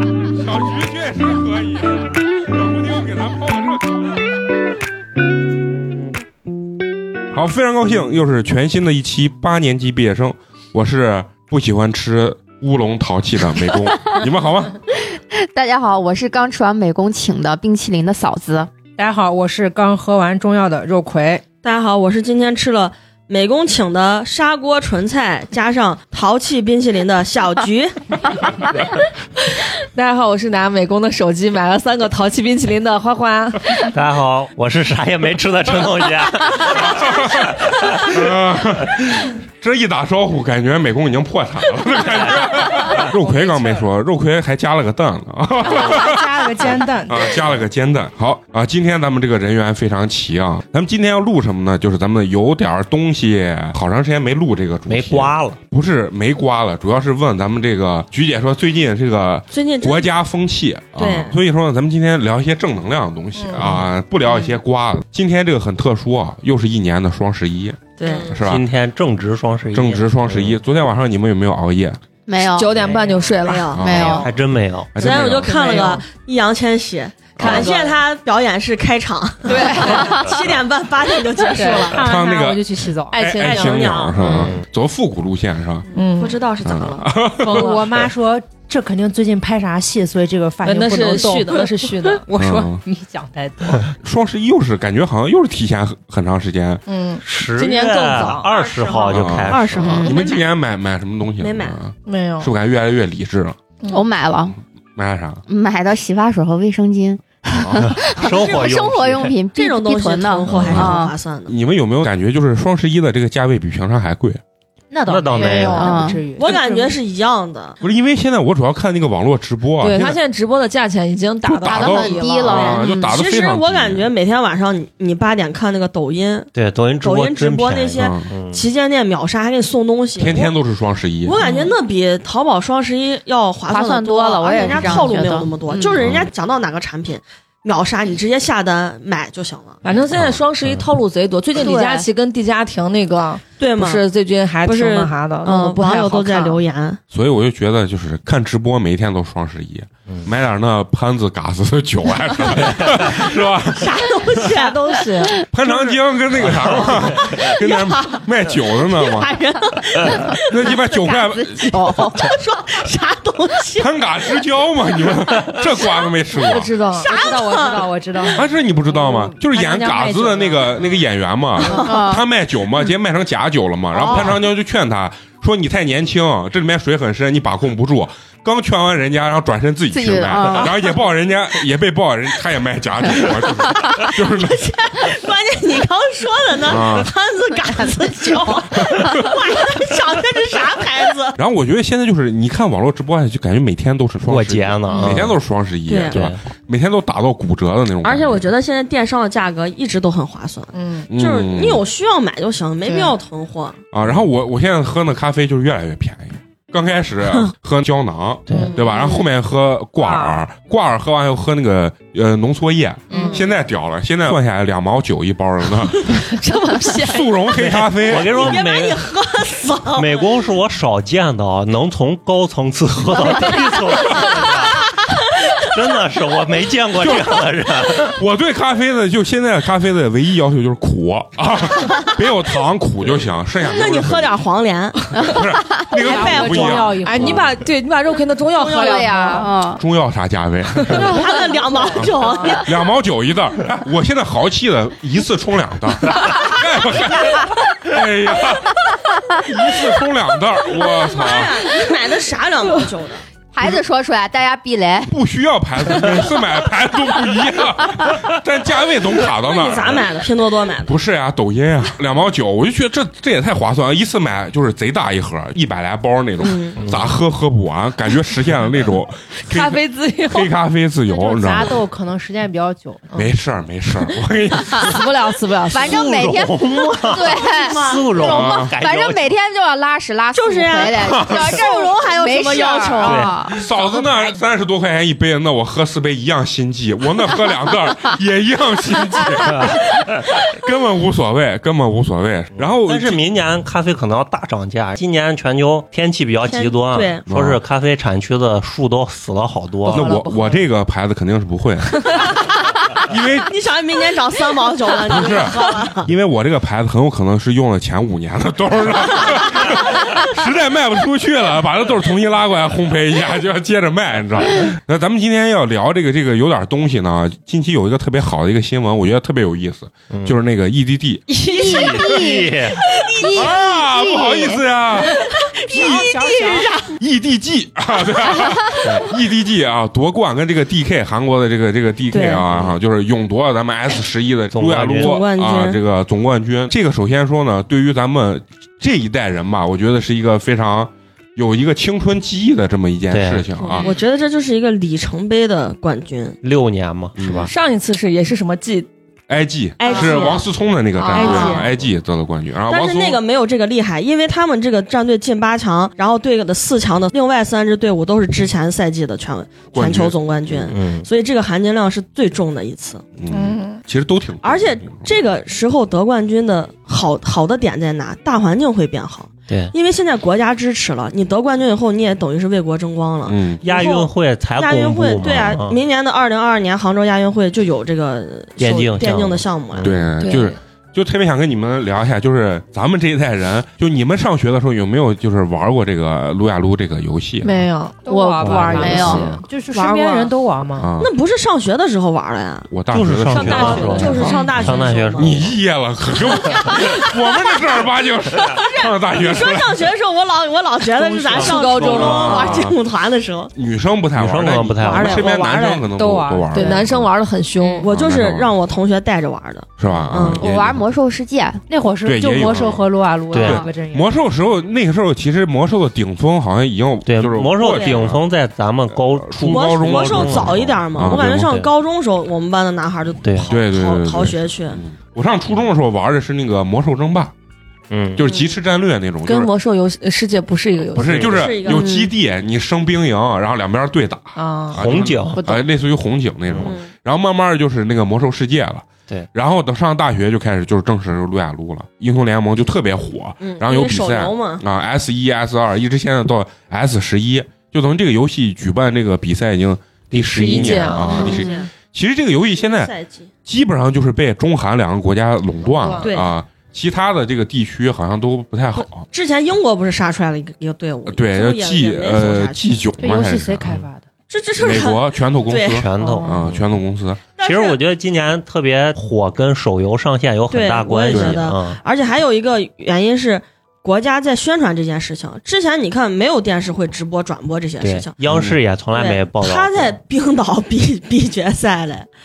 确实可以，冷不丁给咱泡个这酒。好，非常高兴，又是全新的一期八年级毕业生。我是不喜欢吃乌龙淘气的美工，你们好吗？大家好，我是刚吃完美工请的冰淇淋的嫂子。大家好，我是刚喝完中药的肉葵。大家好，我是今天吃了美工请的砂锅纯菜，加上淘气冰淇淋的小 菊。大家好，我是拿美工的手机买了三个淘气冰淇淋的花花。大家好，我是啥也没吃的陈同学。这一打招呼，感觉美工已经破产了，这感觉。肉葵刚没说，肉葵还加了个蛋呢啊。加了个煎蛋，啊，加了个煎蛋。好啊，今天咱们这个人员非常齐啊。咱们今天要录什么呢？就是咱们有点东西，好长时间没录这个主题， 没，瓜了，不是没瓜了，主要是问咱们这个菊姐说最近这个 最近真国家风气啊嗯对，嗯所以说呢，咱们今天聊一些正能量的东西啊，不聊一些瓜了。今天这个很特殊啊，又是一年的双十一，对，是吧？ 今天正值双十一，正值双十一，昨天晚上你们有没有熬夜？没有，九点半就睡了没，啊没有。有嗯还真没有。还昨真天没我就有看了个易烊千玺，感谢他表演是开场，对， 七点半八点就结束了。看完那它个哎我就去洗澡。爱情爱鸟情鸟是吧嗯？走复古路线是吧？嗯不知道是怎么啊了，疯了。我妈说这肯定最近拍啥戏，所以这个发型那不是能动。虚。的，那是虚 的我嗯说你想太多，双十一又是感觉好像又是提前很很长时间。嗯，十今年更早二十号就啊开始，二十号你们今年买买什么东西了吗？嗯没买没有是不是感觉越来越理智了？我买了，买啥？买的洗发水和卫生巾，啊生活生活用品这种东必西囤囤的。货还是很啊划算的。你们有没有感觉就是双十一的这个价位比平常还贵？那那倒没有啊嗯那不至于。我感觉是一样的，不是，因为现在我主要看那个网络直播啊，对现他在现在直播的价钱已经打打到到很低了啊嗯就打的其非实常低。我感觉每天晚上你你八点看那个抖音，对抖音直抖播音直真播便那宜，些嗯嗯旗舰店秒杀还给你送东西，天天都是双十一我。我感觉那比淘宝双十一要划嗯划算算多了了，我而也且是人家这样套路觉没有得那么多，嗯就是人家讲到哪个产品秒杀，你直接下单买就行了，反正现在双十一套路贼多，最近李佳琦跟蒂佳婷那个对不吗？是最近还不挺是那啥的，弄得嗯，不太网友好都在看 留啊言，所以我就觉得就是看直播每一天都双十一，嗯买点那潘子嘎子的酒啊，是吧？啥东西啥 啊？东西，潘长江跟那个啥嘛， 跟那儿卖酒的呢嘛，人那你把酒 卖哦，说 啥东西？潘嘎之交嘛，你们这瓜子没吃过不？知道，我知道，我知道，我知道。啊，这你不知道吗？嗯就是演嘎子的那个那个演员嘛， 他卖酒嘛，直接卖成假酒了嘛。然哦后潘长江就劝他说：“你太年轻，这里面水很深，你把控不住。”刚劝完人家，然后转身自己去自己卖，啊嗯 然后也报人家也被报人，他也卖假酒嘛，就是 就是那关键你刚说的啊呢，潘子嘎子 酒，哇，想的是啥牌子？然后我觉得现在就是你看网络直播，啊就感觉每天都是过双十一节，啊呢，嗯每天是都是双十一，对对吧？每天都打到骨折的那种感。而且我觉得现在电商的价格一直都很划算，嗯，嗯就是你有需要买就行，没必要囤货。啊，然后我我现在喝那咖啡就是越来越便宜。刚开始啊喝胶囊，对对吧？然后后面喝挂耳，挂耳喝完又喝那个呃浓缩液，嗯现在屌了，现在算下来两毛九一包了呢，这么 便宜，速溶黑咖啡我跟你说，别把你美喝死了。美工是我少见的啊，能从高层次喝到低层次的，真的是我没见过这样的人。我对咖啡的就现在咖啡的唯一要求就是苦啊，别有糖苦就行，剩下都是那你喝点 黄连，不是那个白苦不一中样。药一哎，你把对你把肉啃的中药喝对了呀，，嗯，中药啥价位？他那 两毛九，两毛九一袋儿。哎，我现在豪气的，一次冲两袋儿。 哎我看哎呀，一次冲两袋儿，我操！你买的啥两毛九的？牌子说出来，大家避雷。不需要牌子，每次买牌子都不一样，但价位总卡到那那儿。你咋？买的？拼多多买的。不是呀、抖音啊，两毛九，我就觉得这这也太划算了，一次买就是贼大一盒，一百来包那种，咋喝喝不完，感觉实现了那种黑咖啡自由，黑咖啡自由，你知道杂吗？豆可能时间比较久，没事儿，没事儿，我跟你讲，死不了，死不了。反正每天 对，速溶啊感觉反正每天就要拉屎拉四就是五呀回来，只要这速溶还有没什么事儿要求啊？的。嫂子那三十多块钱一杯，那我喝四杯一样心悸，我那喝两袋儿也一样心悸，根本无所谓，根本无所谓。然后但是明年咖啡可能要大涨价，今年全球天气比较极端，天对说是咖啡产区的树都死了好多哦那。好了我不喝我这个牌子肯定是不会，因为你想明年涨三毛九了，不你是，因为我这个牌子很有可能是用了前五年的豆儿了，实在卖不出去了，把这豆儿重新拉过来烘焙一下，就要接着卖，你知道吗？那咱们今天要聊这个这个有点东西呢，近期有一个特别好的一个新闻，我觉得特别有意思，就是那个 E EDD E 啊，不好意思呀，EDG 啊，对啊，EDG 啊，夺冠跟这个 DK 韩国的这个这个 DK 啊，哈就是勇夺了咱们 S 十一的总路亚冠军卢总冠军啊，这个总冠军。这个首先说呢，对于咱们这一代人吧，我觉得是一个非常有一个青春记忆的这么一件对事情啊。我觉得这就是一个里程碑的冠军。 六年嘛，是吧？上一次是也是什么季 IG IG 是王思聪的那个战队啊啊，IG 得了冠军，然后但王是思那个聪没有这个厉害，因为他们这个战队进八强，然后对的四强的另外三支队伍都是之前赛季的全冠军全球总冠军，嗯，所以这个含金量是最重的一次。嗯，其实都挺，而且这个时候得冠军的好好的点在哪？大环境会变好，对，因为现在国家支持了，你得冠军以后，你也等于是为国争光了。嗯，亚运会才亚运公布会嘛对啊，嗯明年的二零二二年杭州亚运会就有这个电竞手电竞的项目呀。对，就是就特别想跟你们聊一下，就是咱们这一代人，就你们上学的时候有没有就是玩过这个撸呀撸这个游戏？啊没有，都我玩不吧玩游戏没有就是身边人都玩嘛。啊，那不是上学的时候玩的呀，我大学的时候上大学的时候就是上大学上大学的时候你毕业了，可跟我我们这正儿八经是上大学时你说候，上学的时候，我老我老哦觉得是咱上高中啊玩劲舞团的时候，女生不太玩，女生可能不太玩但你身边男生可能都玩玩都玩，对男生玩嗯的很凶，我就是让我同学带着玩的。是吧？啊嗯也我玩魔兽世界，那会儿对是就也有魔兽和撸啊撸对两个阵营。魔兽时候，那个时候其实魔兽的顶峰好像已经对就是魔兽对顶峰在咱们高初初高魔中魔高兽中早一点嘛啊，我感觉对上高中时候，我们班的男孩就对逃对对对逃对逃学去。我上初中的时候玩的是那个魔兽争霸，嗯，就是即时战略那种，就跟是魔兽游戏呃世界不是一个游不戏，是就是是一个嗯有基地，你升兵营，然后两边对打，啊，啊就是红警不啊，懂。类似于红警那种。嗯，然后慢慢就是那个魔兽世界了，对。然后等上大学就开始就是正式就撸呀撸了，英雄联盟就特别火，嗯然后有因为比手赛游嘛，啊，S 一 S 二一直现在到 S 十一，就从这个游戏举办这个比赛已经第十一11届年了啊，嗯第十。其实这个游戏现在赛季基本上就是被中韩两个国家垄断了对啊，其他的这个地区好像都不太好。之前英国不是杀出来了一个一个队伍，对，就要是也祭也没走呃下去祭酒这嘛，游还戏是谁开发的？哦这这就是美国拳头公司对拳头。啊，拳头公司。嗯但其是实我觉得今年特别火，跟手游上线有很大对我也关系觉得啊。而且还有一个原因是。国家在宣传这件事情之前，你看没有电视会直播转播这些对事情，，央视也从来没报道过。他在 冰岛比比决赛嘞，